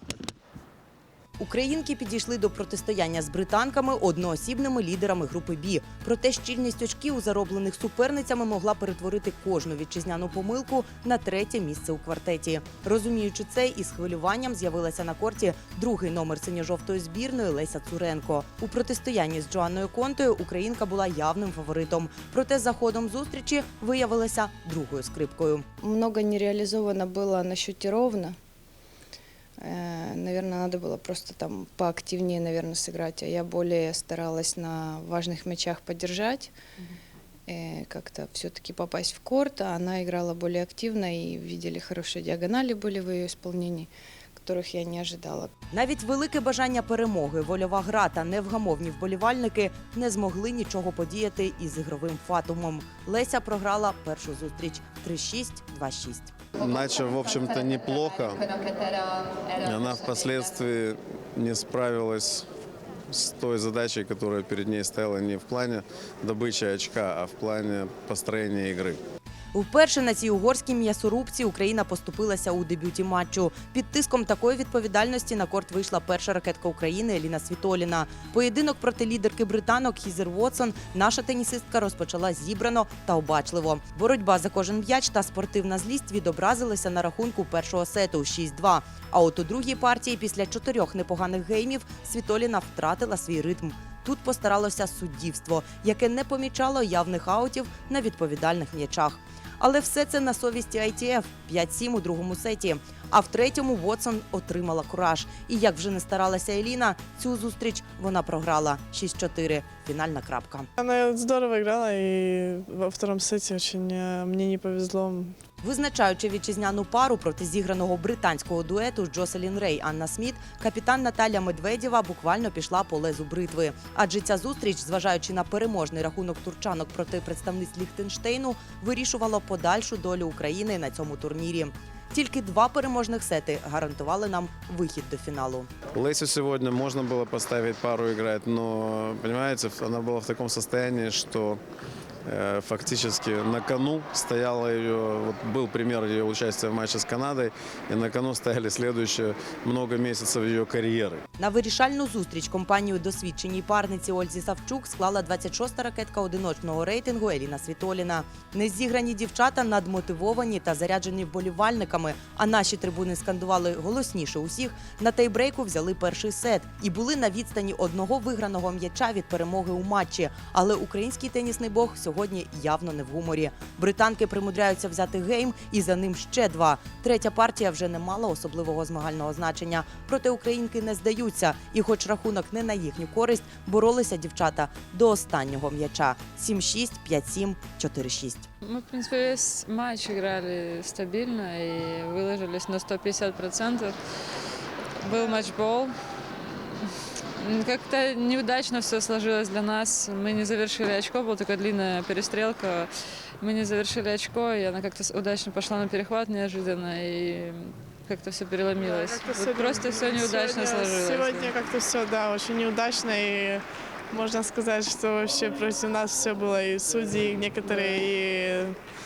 Українки підійшли до протистояння з британками одноосібними лідерами групи Бі. Проте щільність очків, зароблених суперницями, могла перетворити кожну вітчизняну помилку на третє місце у квартеті. Розуміючи це, із хвилюванням з'явилася на корті другий номер синьо-жовтої збірної Леся Цуренко. У протистоянні з Джоанною Контою Українка була явним фаворитом. Проте за ходом зустрічі виявилася другою скрипкою. Много не реализовано было на счете ровно. Э, наверное, надо было просто там поактивнее, наверное, сыграть. А я более старалась на важных мячах поддержать, mm-hmm. как-то все-таки попасть в корт. А она играла более активно и видели хорошие диагонали были в ее исполнении, которых я не ожидала. Навіть велике бажання перемоги, вольова гра та невгамовні вболівальники не змогли нічого подіяти із ігровим фатумом. Леся програла першу зустріч 3-6, 2-6. Начал, в общем-то, неплохо. Она впоследствии не справилась с той задачей, которая перед ней стояла не в плане добычи очка, а в плане построения игры. Вперше на цій угорській м'ясорубці Україна поступилася у дебюті матчу. Під тиском такої відповідальності на корт вийшла перша ракетка України Еліна Світоліна. Поєдинок проти лідерки британок Хізер Вотсон наша тенісистка розпочала зібрано та обачливо. Боротьба за кожен м'яч та спортивна злість відобразилися на рахунку першого сету 6-2. А от у другій партії після чотирьох непоганих геймів Світоліна втратила свій ритм. Тут постаралося суддівство, яке не помічало явних аутів на відповідальних м'ячах. Але все це на совісті ITF 5-7 у другому сеті. А в третьому Вотсон отримала кураж. І як вже не старалася Еліна, цю зустріч вона програла 6-4. Фінальна крапка. Она здорово играла, и во втором сете очень э, мне не повезло. Визначаючи вітчизняну пару проти зіграного британського дуету Джоселін Рей Анна Сміт, капітан Наталя Медведєва буквально пішла по лезу бритви. Адже ця зустріч, зважаючи на переможний рахунок турчанок проти представниць Ліхтенштейну, вирішувала подальшу долю України на цьому турнірі. Тільки два переможних сети гарантували нам вихід до фіналу. Лесю сьогодні можна було поставити пару играть, но, понимаете, она была в таком состоянии, что фактически на кону стояла ее, вот был пример ее участия в матче с Канадой, и на кону стояли следующие много месяцев ее карьеры. На вирішальну зустріч компанію досвідченій парниці Ользі Савчук склала 26-та ракетка одиночного рейтингу Еліна Світоліна. Незіграні дівчата надмотивовані та заряджені вболівальниками. А наші трибуни скандували голосніше усіх. На тайбрейку взяли перший сет і були на відстані одного виграного м'яча від перемоги у матчі. Але український тенісний бог сьогодні сьогодні явно не в гуморі. Британки примудряються взяти гейм, і за ним ще два. Третя партія вже не мала особливого змагального значення. Проте українки не здаються, і, хоч рахунок не на їхню користь, боролися дівчата до останнього м'яча: 7-6, 5-7, 4-6. Ми в принципі весь матч грали стабільно і виложились на 150%. Був матчбол. Как-то неудачно все сложилось для нас. Мы не завершили очко, была такая длинная перестрелка. Мы не завершили очко, и она как-то удачно пошла на перехват неожиданно. и как-то все переломилось. Да, как вот просто все неудачно сегодня, сложилось. Сегодня как-то все, да, очень неудачно. И можно сказать, что вообще против нас все было. И судьи, некоторые, и